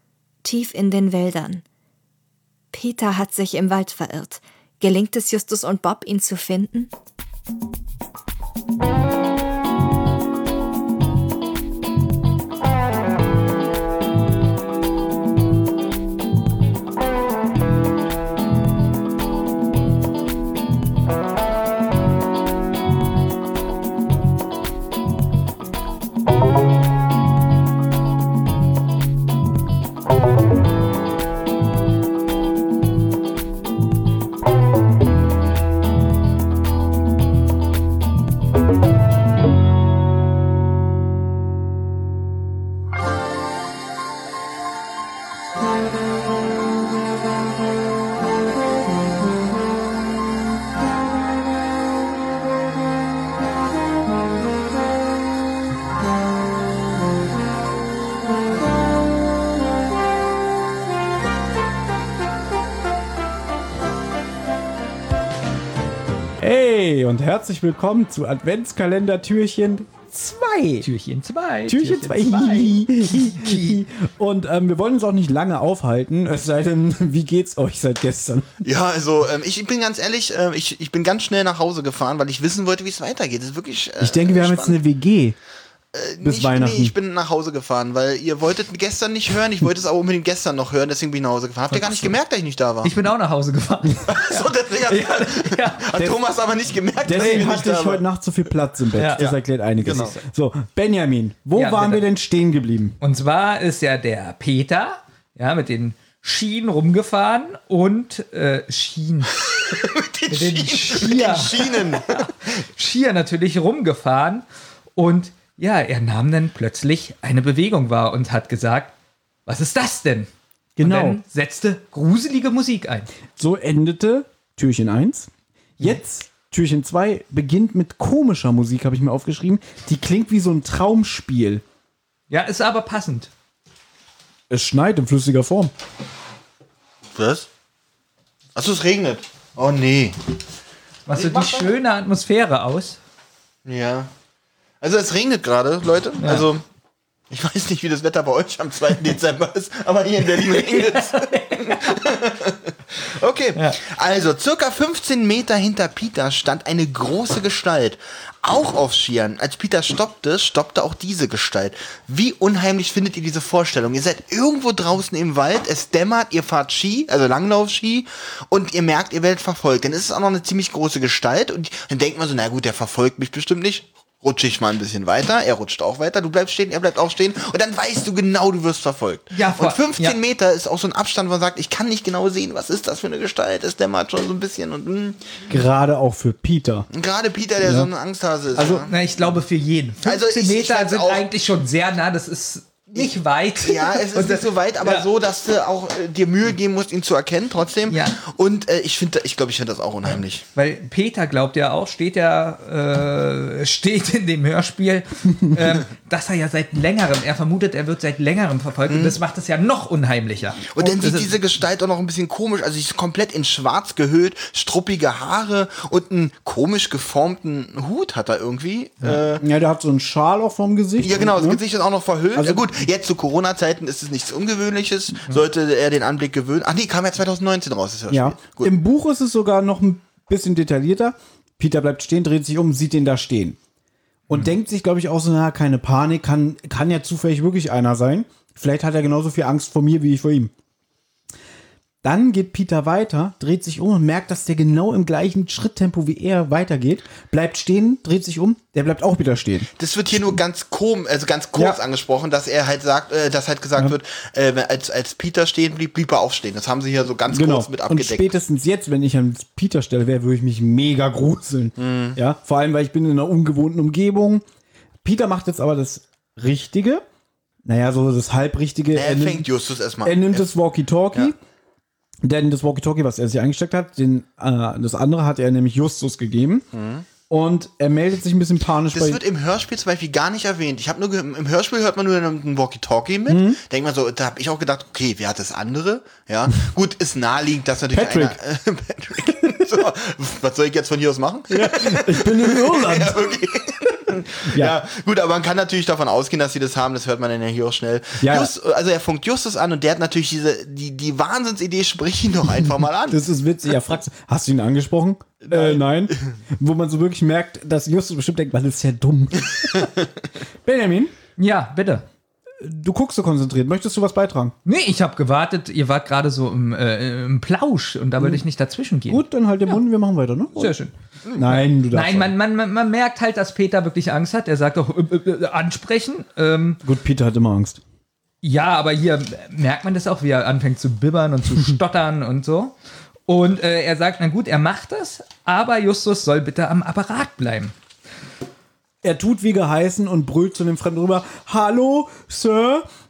Tief in den Wäldern. Peter hat sich im Wald verirrt. Gelingt es Justus und Bob, ihn zu finden? Hey und herzlich willkommen zu Adventskalender-Türchen 2. Türchen 2. Türchen 2. Und ähm, wir wollen uns auch nicht lange aufhalten, es sei denn, wie geht's euch seit gestern? Ja, also ähm, ich bin ganz ehrlich, ähm, ich, ich bin ganz schnell nach Hause gefahren, weil ich wissen wollte, wie es weitergeht. Das ist wirklich. äh, Ich denke, wir haben jetzt eine spannend. WG. Äh, bis ich, Weihnachten. Nee, ich bin nach Hause gefahren, weil ihr wolltet gestern nicht hören. Ich wollte es aber unbedingt gestern noch hören, deswegen bin ich nach Hause gefahren. Habt ihr gar nicht gemerkt, dass ich nicht da war? Ich bin auch nach Hause gefahren. so, deswegen hat, ja. hat Thomas aber nicht gemerkt, Deswegen nicht hatte ich heute Nacht so viel Platz im Bett. Ja. Das Ja. erklärt einiges. Genau. So, Benjamin, wo Ja, waren wir bitte. denn stehen geblieben? Und zwar ist ja der Peter, ja, mit den Schienen rumgefahren und äh, Schienen. mit den Skier, Schienen. Skier natürlich rumgefahren. Und ja, er nahm dann plötzlich eine Bewegung wahr und hat gesagt, was ist das denn? Genau. Und dann setzte gruselige Musik ein. So endete Türchen 1. Jetzt, Türchen 2, beginnt mit komischer Musik, habe ich mir aufgeschrieben. Die klingt wie so ein Traumspiel. Ja, ist aber passend. Es schneit in flüssiger Form. Was? Achso, es regnet. Oh nee. Machst du die schöne Atmosphäre aus? Ja. Also es regnet gerade, Leute. Also ich weiß nicht, wie das Wetter bei euch am 2. Dezember ist, aber hier in Berlin regnet es. okay. Also circa 15 Meter hinter Peter stand eine große Gestalt. Auch auf Skiern. Als Peter stoppte, stoppte auch diese Gestalt. Wie unheimlich findet ihr diese Vorstellung? Ihr seid irgendwo draußen im Wald, es dämmert, ihr fahrt Ski, also Langlaufski, und ihr merkt, ihr werdet verfolgt. Dann ist es auch noch eine ziemlich große Gestalt und dann denkt man so, na gut, der verfolgt mich bestimmt nicht rutsche ich mal ein bisschen weiter, er rutscht auch weiter, du bleibst stehen, er bleibt auch stehen und dann weißt du genau, du wirst verfolgt. Ja, vor- und 15 ja. Meter ist auch so ein Abstand, wo man sagt, ich kann nicht genau sehen, was ist das für eine Gestalt, es dämmert schon so ein bisschen und, mh. Gerade auch für Peter. und gerade Peter, der so eine Angsthase ist. ne? Also- ja. Na, ich glaube für jeden. 15 Also ich- ich Meter fand's sind auch- eigentlich schon sehr nah. Das ist nicht weit. Ja, es ist Und nicht das- so weit, aber ja. so, dass du auch äh, dir Mühe geben musst, ihn zu erkennen trotzdem. Ja. Und äh, ich finde, ich glaube, ich finde das auch unheimlich. Weil Peter glaubt ja auch, steht ja, äh, steht in dem Hörspiel, ähm, dass er ja seit längerem, er vermutet, er wird seit längerem verfolgt und das macht es ja noch unheimlicher. Mhm. Und dann Oh, das sieht ist- diese Gestalt auch noch ein bisschen komisch, also sie ist komplett in schwarz gehüllt, struppige Haare und einen komisch geformten Hut hat er irgendwie. Äh, Ja, der hat so einen Schal auch vom Gesicht. Ja, genau, das ne? Gesicht ist auch noch verhüllt. Also- Also gut, jetzt zu Corona-Zeiten ist es nichts Ungewöhnliches. Sollte er den Anblick gewöhnen. Ach nee, kam ja 2019 raus, das Hörspiel. Ja. Gut. Im Buch ist es sogar noch ein bisschen detaillierter. Peter bleibt stehen, dreht sich um, sieht ihn da stehen. Und denkt sich, glaube ich, auch so, na, keine Panik, kann, kann ja zufällig wirklich einer sein. Vielleicht hat er genauso viel Angst vor mir wie ich vor ihm. Dann geht Peter weiter, dreht sich um und merkt, dass der genau im gleichen Schritttempo wie er weitergeht. Bleibt stehen, dreht sich um, der bleibt auch wieder stehen. Das wird hier nur ganz kom also ganz kurz Ja. angesprochen, dass er halt sagt, äh, dass halt gesagt wird, äh, wenn- als, als Peter stehen blieb, blieb er aufstehen. Das haben sie hier so ganz kurz mit Genau. Und abgedeckt. spätestens jetzt, wenn ich an Peter Stelle wäre, würde ich mich mega gruseln. Mhm. Ja, vor allem, weil ich bin in einer ungewohnten Umgebung. Peter macht jetzt aber das Richtige. Naja, so das Halbrichtige. er fängt Justus erstmal Er an. nimmt das Walkie-Talkie. Ja. Denn das Walkie-Talkie, was er sich eingesteckt hat, den, äh, das andere hat er nämlich Justus gegeben. Und er meldet sich ein bisschen panisch Mhm. Das bei wird im Hörspiel zum Beispiel gar nicht erwähnt. Ich habe nur ge- im Hörspiel hört man nur einen Walkie-Talkie mit. Mhm. Denkt man so, da habe ich auch gedacht, okay, wer hat das andere? Ja, gut, ist naheliegend, dass natürlich Patrick. einer. Patrick. so, was soll ich jetzt von hier aus machen? Ich bin in Irland. Ja, okay. ja. gut, aber man kann natürlich davon ausgehen, dass sie das haben, das hört man dann ja hier auch schnell. Ja. Just, also er funkt Justus an und der hat natürlich diese, die, die Wahnsinnsidee, sprich ihn doch einfach mal an. Das ist witzig. Er fragt, hast du ihn angesprochen? Nein. Äh, nein. Wo man so wirklich merkt, dass Justus bestimmt denkt, man ist ja dumm. Benjamin, Ja, bitte. du guckst so konzentriert. Möchtest du was beitragen? Nee, ich habe gewartet. Ihr wart gerade so im, äh, im Plausch und da Mhm. wollte ich nicht dazwischen gehen. Gut, dann halt den Mund, wir machen weiter, ne? Sehr schön. Nein, du darfst. Nein, man, man, man, man merkt halt, dass Peter wirklich Angst hat. Er sagt auch, äh, äh, äh, ansprechen. Ähm, Gut, Peter hat immer Angst. ja, aber hier merkt man das auch, wie er anfängt zu bibbern und zu stottern und so. Und äh, er sagt, na gut, er macht das, aber Justus soll bitte am Apparat bleiben. Er tut wie geheißen und brüllt zu dem Fremden rüber. Hallo, Sir,